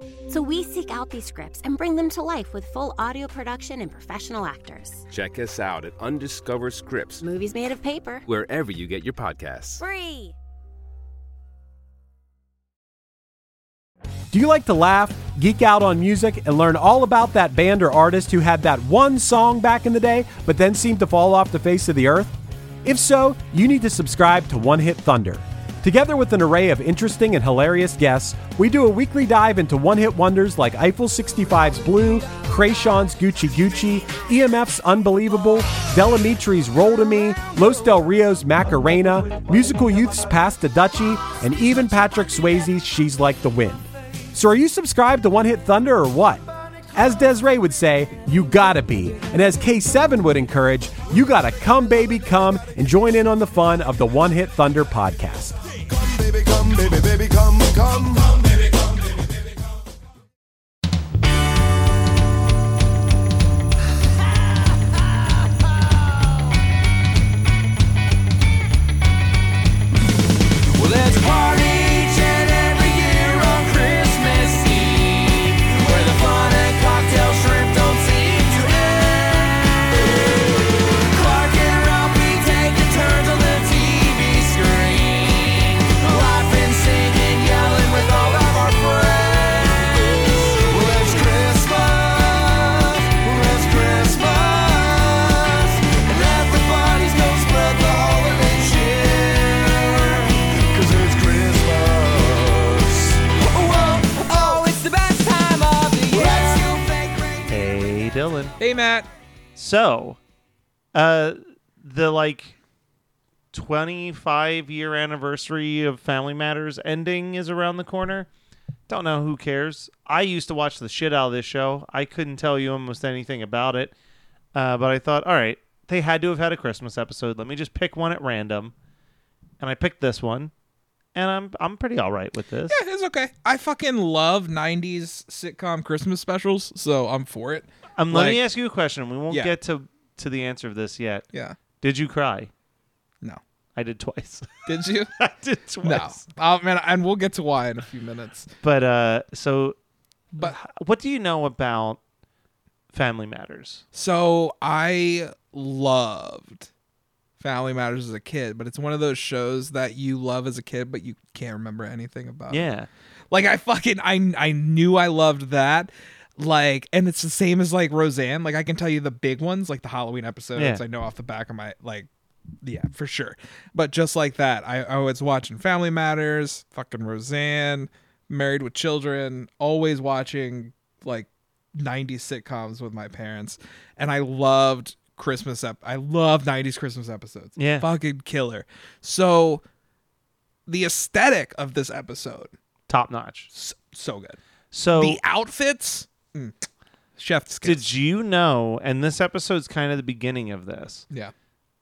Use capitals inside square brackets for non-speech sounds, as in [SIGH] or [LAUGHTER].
So we seek out these scripts and bring them to life with full audio production and professional actors. Check us out at Undiscover Scripts, Movies made of paper. wherever you get your podcasts. Free. Do you like to laugh, geek out on music, and learn all about that band or artist who had that one song back in the day, but then seemed to fall off the face of the earth? If so, you need to subscribe to One Hit Thunder. Together with an array of interesting and hilarious guests, we do a weekly dive into one hit wonders like Eiffel 65's Blue, Krayshawn's Gucci Gucci, EMF's Unbelievable, Delamitri's Roll to Me, Los Del Rio's Macarena, Musical Youth's Past the Duchy, and even Patrick Swayze's She's Like the Wind. So are you subscribed to One Hit Thunder or what? As Desiree would say, you gotta be. And as K7 would encourage, you gotta come, baby, come and join in on the fun of the One Hit Thunder podcast. Come, baby, come, baby, baby, come, come. Come, baby, come, baby, baby, come. Well, there's a party each and every year on Christmas Eve where the fun and cocktail shrimp don't seem to end. Clark and Ralphie taking turns on the TV screen, laughing, singing, yelling with all of our friends. Well, it's Christmas, well, it's Christmas, and everybody's gonna spread the holiday cheer. Cause it's Christmas. Whoa, oh, it's the best time of the year. Hey, Dylan. Hey, Matt. So, uh, the like 25 year anniversary of Family Matters ending is around the corner. Don't know who cares. I used to watch the shit out of this show. I couldn't tell you almost anything about it. Uh, but I thought, all right, they had to have had a Christmas episode. Let me just pick one at random. And I picked this one. And I'm I'm pretty all right with this. Yeah, Eh, it's okay. I fucking love 90s sitcom Christmas specials, so I'm for it. Um, let me Like- ask you a question. We won't Yeah. get to to the answer of this yet. Yeah. Did you cry? No. I did twice. [LAUGHS] Did you? I did no. twice. Oh, man. And we'll get to why in a few minutes. But uh, so But what do you know about Family Matters? So I loved Family Matters as a kid, but it's one of those shows that you love as a kid, but you can't remember anything about. Yeah. Like I fucking I I knew I loved that. Like and it's the same as like Roseanne. Like I can tell you the big ones, like the Halloween episodes. Yeah. I know off the back of my like, yeah, for sure. But just like that, I, I was watching Family Matters, fucking Roseanne, Married with Children, always watching like 90s sitcoms with my parents, and I loved Christmas ep. I love 90s Christmas episodes. Yeah. fucking killer. So. The aesthetic of this episode Top notch. so, so good. So the outfits, mm. chef's kiss. did you know? And this episode's kind of the beginning of this. yeah,